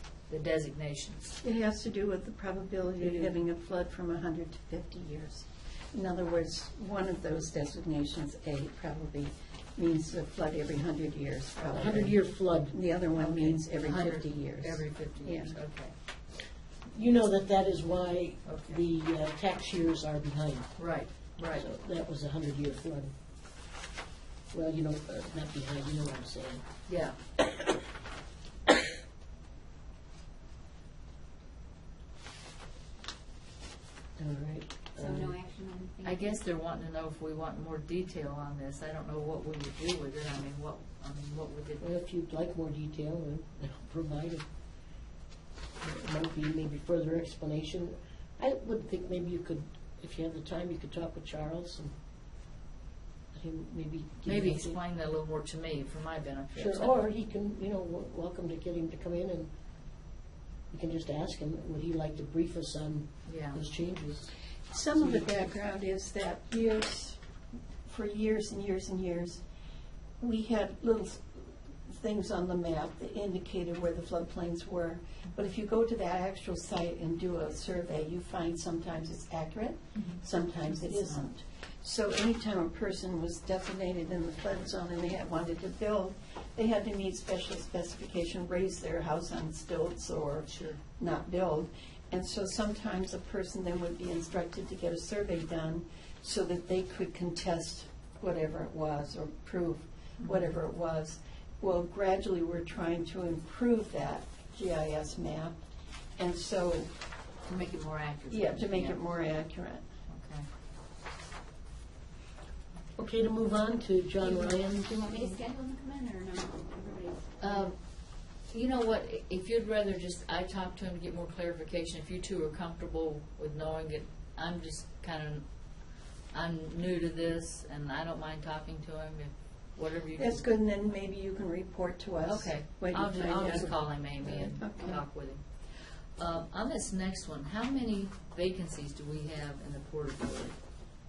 The designations. It has to do with the probability It of is. having a flood from 100 to 50 years. In other words, one of those designations, A, probably means a flood every 100 years, probably. hundred-year flood. And The other one means every 100 50 years. Every fifty Yeah. years, okay. You know that that is why Okay. the uh, tax years are behind. Right, right. So That was a hundred-year flood. Well, you know, uh, not behind, you know what I'm saying. Yeah. All right. So Um, no action on the thing? I guess they're wanting to know if we want more detail on this. I don't know what we would do with it. I mean, what, I mean, what would it, Well, if you'd like more detail, then I'll provide it. It might be maybe further explanation. I would think maybe you could, if you have the time, you could talk with Charles and let him maybe. give you maybe a- explain that a little more to me for my benefit. Sure, or he can, you know, w- welcome to get him to come in and you can just ask him, would he like to brief us on Yeah, those changes? Some of the background is that years, for years and years and years, we had little s- things on the map that indicated where the floodplains were. But if you go to that actual site and do a survey, you find sometimes it's accurate, sometimes it isn't. So anytime a person was designated in the flood zone and they had wanted to build, they had to meet special specification, raise their house on stilts or sure. not build. And so sometimes a person then would be instructed to get a survey done so that they could contest whatever it was or prove whatever it was. Well, gradually, we're trying to improve that GIS map, and so, To make it more accurate. yeah, to make it more accurate. Okay. Okay, to move on to Do John you- Ryan. Do you want me to schedule him to come in or no? Everybody's. Um, You know what, i- if you'd rather just, I talk to him to get more clarification, if you two are comfortable with knowing that I'm just kind of, I'm new to this, and I don't mind talking to him, if, whatever you. That's good, and then maybe you can report to us. Okay, what you I'll, ju- find I'll out. just call him, Amy, and Okay. talk with him. Um, on this next one, how many vacancies do we have in the Port Authority?